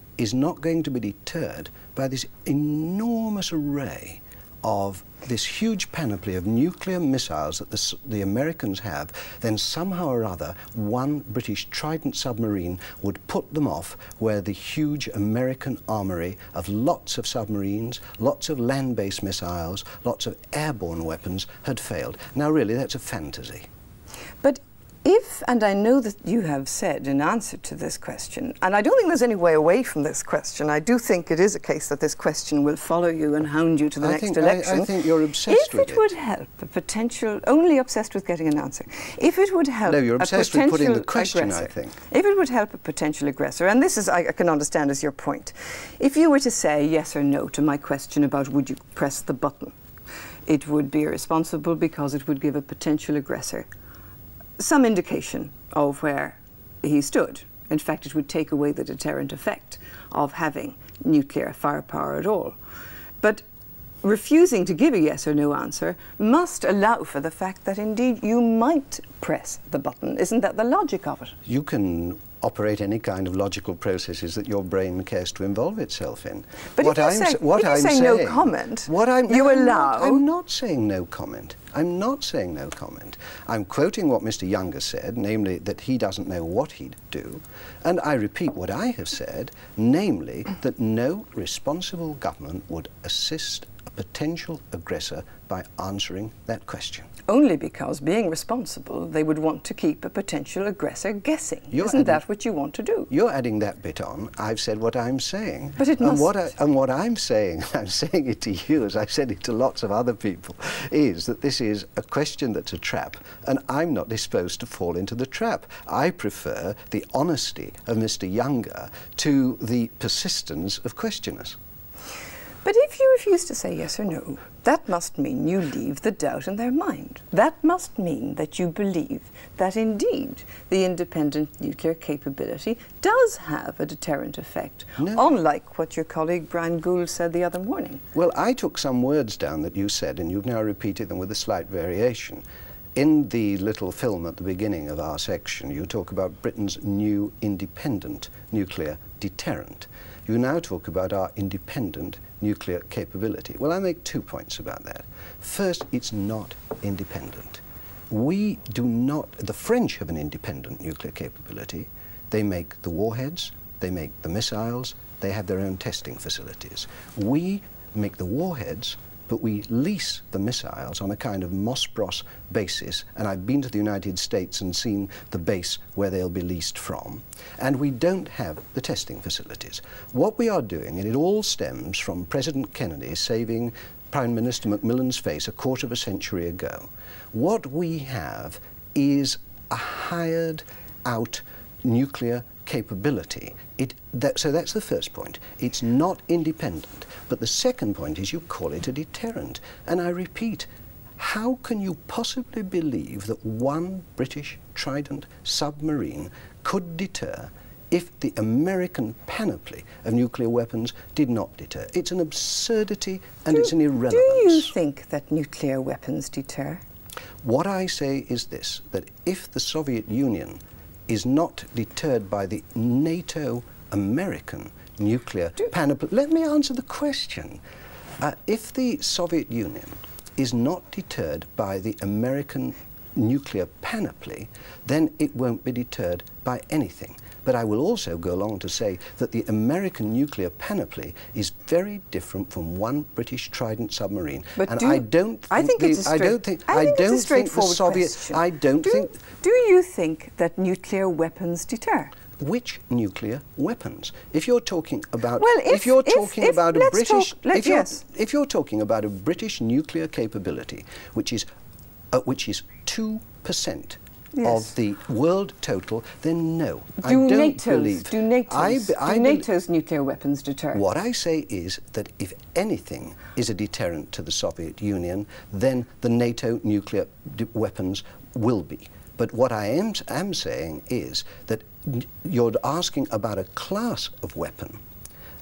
is not going to be deterred by this enormous array of this huge panoply of nuclear missiles that the, the, Americans have, then somehow or other one British Trident submarine would put them off where the huge American armory of lots of submarines, lots of land-based missiles, lots of airborne weapons had failed. Now really that's a fantasy. But if, and I know that you have said in answer to this question, and I don't think there's any way away from this question, I do think it is a case that this question will follow you and hound you to the I next think, election. I, I, think you're obsessed if with it. If it would help a potential, only obsessed with getting an answer, if it would help No, you're obsessed with putting the question, aggressor, I think. If it would help a potential aggressor, and this is, I, I can understand as your point, if you were to say yes or no to my question about would you press the button, it would be irresponsible because it would give a potential aggressor some indication of where he stood. In fact, it would take away the deterrent effect of having nuclear firepower at all. But refusing to give a yes or no answer must allow for the fact that indeed you might press the button. Isn't that the logic of it? You can operate any kind of logical processes that your brain cares to involve itself in. But what if you I'm, say, what if you I'm say saying, no comment, what I'm, you no, I'm allow... Not, I'm not saying no comment. I'm not saying no comment. I'm quoting what Mr Younger said, namely that he doesn't know what he'd do. And I repeat what I have said, namely that no responsible government would assist a potential aggressor by answering that question. Only because, being responsible, they would want to keep a potential aggressor guessing. You're Isn't that what you want to do? You're adding that bit on. I've said what I'm saying. But it and must. what, I, and what I'm saying, I'm saying it to you as I've said it to lots of other people, is that this is a question that's a trap, and I'm not disposed to fall into the trap. I prefer the honesty of Mr. Younger to the persistence of questioners. But if you refuse to say yes or no, that must mean you leave the doubt in their mind. That must mean that you believe that indeed the independent nuclear capability does have a deterrent effect, no. unlike what your colleague Bryan Gould said the other morning. Well, I took some words down that you said, and you've now repeated them with a slight variation. In the little film at the beginning of our section, you talk about Britain's new independent nuclear deterrent. You now talk about our independent nuclear capability. Well, I make two points about that. First, it's not independent. We do not, the French have an independent nuclear capability. They make the warheads, they make the missiles, they have their own testing facilities. We make the warheads, but we lease the missiles on a kind of Moss Bros basis, and I've been to the United States and seen the base where they'll be leased from, and we don't have the testing facilities. What we are doing, and it all stems from President Kennedy saving Prime Minister Macmillan's face a quarter of a century ago, what we have is a hired out nuclear capability. It, that, so that's the first point. It's not independent. But the second point is you call it a deterrent. And I repeat, how can you possibly believe that one British Trident submarine could deter if the American panoply of nuclear weapons did not deter? It's an absurdity and do, it's an irrelevance. Do you think that nuclear weapons deter? What I say is this, that if the Soviet Union is not deterred by the NATO American nuclear panoply. Let me answer the question. Uh, if the Soviet Union is not deterred by the American nuclear panoply, then it won't be deterred by anything. But I will also go along to say that the American nuclear panoply is very different from one British Trident submarine. But and do, I don't think I think the, it's a I don't think I think don't a straightforward think the Soviet question. I don't do, think Do you think that nuclear weapons deter? which nuclear weapons? If you're talking about, well, if, you're if, talking if, about a British, talk, if, you're, yes. if you're talking about a British nuclear capability, which is, uh, which is two percent yes. of the world total, then no, do I don't NATO's, believe. Do NATO's, I, do I NATO's nuclear weapons deter? What I say is that if anything is a deterrent to the Soviet Union, then the NATO nuclear weapons will be. But what I am, am saying is that you're asking about a class of weapon.